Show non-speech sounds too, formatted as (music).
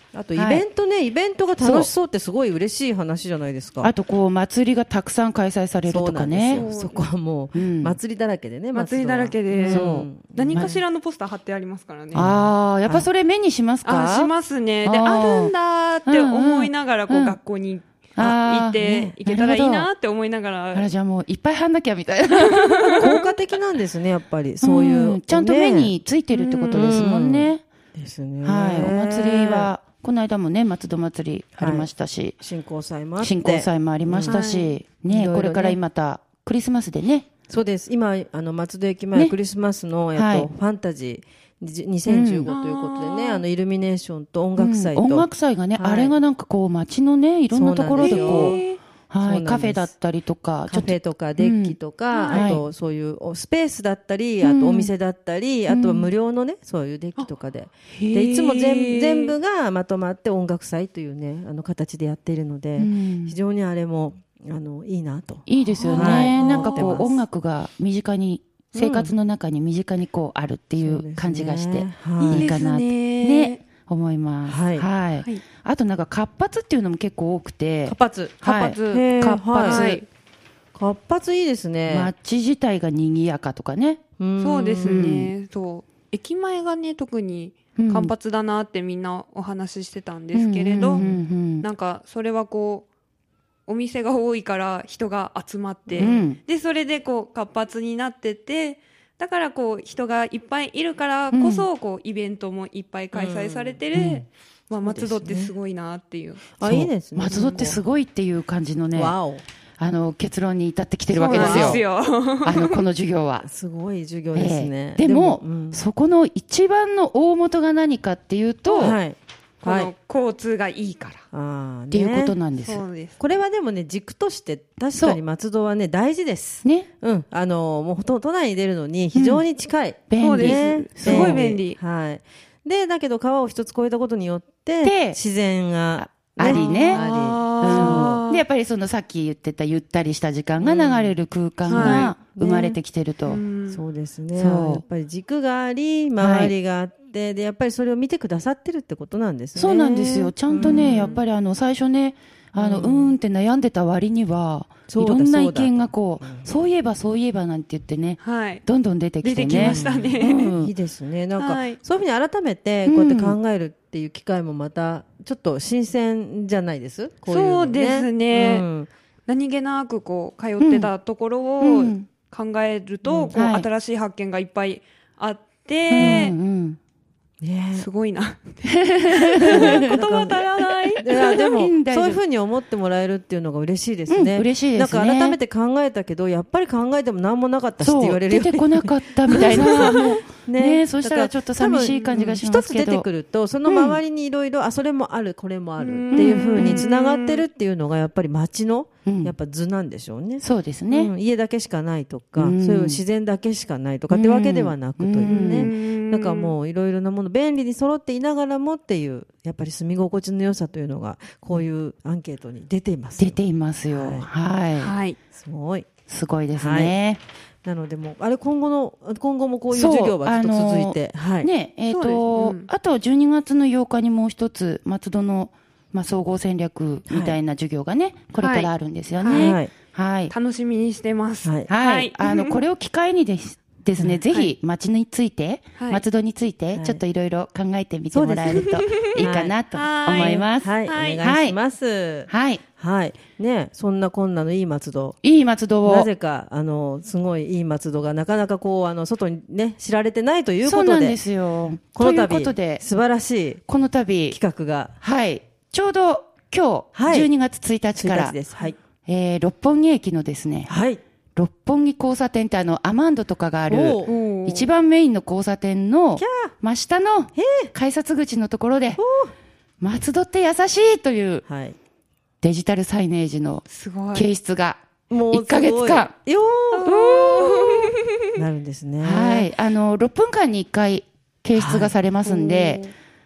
あとイベントね、イベントが楽しそうってすごい嬉しい話じゃないですかあとこう祭りがたくさん開催されるそとうなかんですねよ。そこはもううん祭りだらけでね祭りだらけでで、そううん何かしらのポスター貼ってありますからね。ああ、やっぱそれ目にしますか。あしますね。で、ああーるんだーって思いながら、こうんう、うん学校にあー行ってね、行けたらいいなるほなーって思いながら、あらじゃあもういっぱい貼んなきゃみたいな。効果的なんですねやっぱりそういう、んちゃんと目ねについてるってことですもんね。ですね。はい、お祭りは、この間もね、松戸祭りありましたし、新興祭もあって新興祭もありましたし、ねいろいろねこれからまた、クリスマスでね、そうです今あの松戸駅前、ねクリスマスの、えっとはいファンタジー2015ということでね、あーあのイルミネーションと音楽祭と、音楽祭がね、はいあれがなんかこう、街のね、いろんなところでそうこう、なんではそうなんい、ですカフェだったりとか、ちカょっフとェとかデッキとか、うんあはとそういうおスペースだったり、うんあとお店だったり、あとは無料のねそういうデッキとかで,、でいつも全全部がまとまって音楽祭というねあの形でやっているので、うん非常にあれもあのいいなと。いいですよね、はいなんか思こってう、ます音楽が身近に、生活の中に身近にこうあるっていう感じがして、はいいいかなっていいですねね、思います。ははいい。はいあとなんか活発っていうのも結構多くて、発はい活発へー活発はい活発いいですね、街自体が賑やかとかね。うんそうですね、そう駅前がね特にうん活発だなってみんなお話ししてたんですけれど、うんうんなんかそれはこうお店が多いから人が集まって、うんうんでそれでこう活発になっててだからこう人がいっぱいいるからこそ、こうイベントもいっぱい開催されてる、うんまあ、松戸っそうでてすねすごいなっていう。あそういいですね松戸ってすごいっていう感じのね、わおあの結論に至ってきてそるうわけでなんすでよ。すよ。あのこの授業は。すごい授業ですね、ええでもうんそこの一番の大元が何かっていうと、っはいこはいの交通がいいから。あっていうことなんです。そうです。これはでもね軸として確かに松戸はね大事ですね、うんあのもうほとんど都内に出るのに非常に近い、便そう利。ですすごい便利はいでだけど川を一つ越えたことによってで自然がありねあーでやっぱりそのさっき言ってたゆったりした時間が流れる空間うんがは生まれてきてると、うんそうですねそうやっぱり軸があり周りがあって、でやっぱりそれを見てくださってるってことなんですねそうなんですよちゃんとね、うんやっぱりあの最初ねあのうーんって悩んでた割にはそういだろんなそ意うだ見がこうそういえばそういえばなんて言ってねはい。どんどん出てき出ててねきましたね。う (laughs) んいいですね。なんか、はいそういうふうに改めて、こうやって考えるっていう機会もまた、ちょっと新鮮じゃないですこういうのねそうですねうん何気なくこう通ってたところうをん考えるうと、んこうはい新しい発見がいっぱいあっうて、んねすごいな。 (laughs) 言言葉足らない。いやでも大丈夫そういうふうに思ってもらえるっていうのが嬉しいでうすんね、嬉しいでなんすねか改めて考えたけどやっぱり考えても何もなかったしってそ言わうれる出よねてこなかったみたい (laughs) なねそしただからちょっと寂しい感じがしますけ多分うん一つ出てどくるとその周りにいろいろあそれもあるこれもあうるんっていうふうにつながってるっていうのがやっぱり街のうんやっぱ図なんでしょうね、そうですうね、ん家だけしかないとか、うんそういう自然だけしかないとかってわけではなくと (laughs) いううね、んなんかもういろいろなもの便利に揃っていながらもっていうやっぱり住み心地の良さというのがこういうアンケートに出ていますよ出ていますよはい、はい。すごいすごいですね、なのでもうあれ今後の今後もこういう授業はずっと続いて、はい、ねえっ、そと、うですうんあと12月の8日にもう一つ松戸の、まあ、総合戦略みたいな授業がね、これからあるんですよね。はいはい。楽しみにしてます。はいはい。はいあ (laughs) の、これを機会にです。ですね、ぜはひ町について、はい松戸について、はいちょっといろいろ考えてみてもらえるといいかなとはい思います。はい。はい、はいお願いしますはいはい、ねそんなこんなのいい松戸いい松戸を。なぜかあのすごいいい松戸がなかなかこうあの外にね知られてないというそこうとなんでですよ。こといのうこと度で、素晴らしいこの度、企画がはい。ちょうど今日、はい12月1日か1日ら、です。はい。えー六本木駅のですね、はい。六本木交差点ってあのアマンドとかがあるおう一番メインの交差点のキャー真下の改札口のところで松戸って優しいというはい。デジタルサイネージのすごい。掲出がも1ヶ月間。すごいよーなるんですね。はいあの6分間に1回掲出がされますんで、